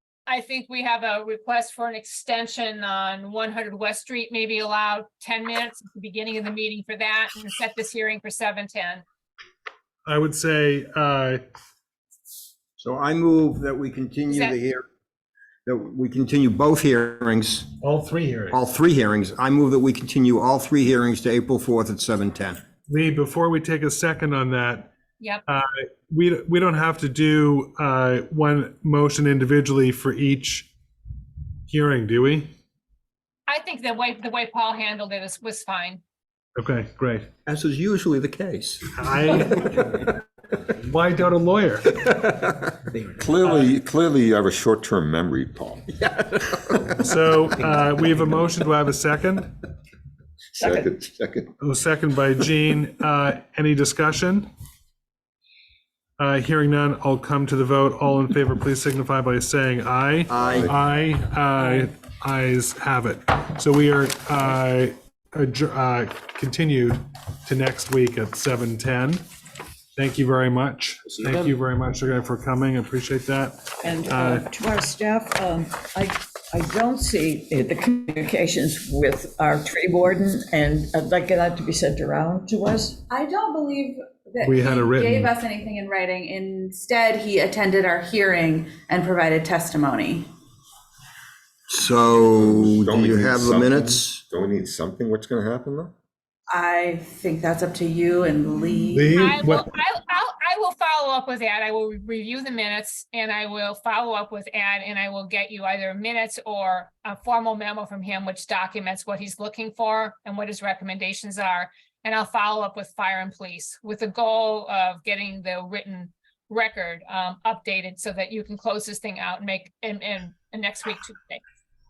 I think we have a request for an extension on one hundred West Street, maybe allow ten minutes at the beginning of the meeting for that and set this hearing for seven ten. I would say, uh, So I move that we continue Is that- the hear, that we continue both hearings, all three hearings. all three hearings. I move that we continue all three hearings to April 4th at 7:10. Lee, before we take a second on that, Yep, we, we don't have to do, uh, one motion individually for each hearing, do we? I think the way, the way Paul handled it is, was fine. Okay, great. As is usually the case. I, why doubt a lawyer? Clearly, clearly you have a short-term memory, Paul. So, uh, we have a motion. Do I have a second? Second, second. A second by Gene. Uh, any discussion? Uh, hearing none, I'll come to the vote. All in favor, please signify by saying aye. Aye. Aye, aye, ayes have it. So we are, uh, adjour- uh, continued to next week at 7:10. Thank you very much. Thank you very much again for coming. I Appreciate that. And uh, to our staff, um, I, I don't see the communications with our tree warden, and I'd like that to be sent around to us. I don't believe that We had he it written. gave us anything in writing. Instead, he attended our hearing and provided testimony. So Don't do we you need have the something? minutes? Don't we need something? What's gonna happen though? I think that's up to you and Lee. I will, I'll, I'll, I will follow up with that. I will review the minutes and I will follow up with Ed and I will get you either minutes or a formal memo from him which documents what he's looking for and what his recommendations are. And I'll follow up with fire and police with the goal of getting the written record um updated so that you can close this thing out and make and and and next week Tuesday.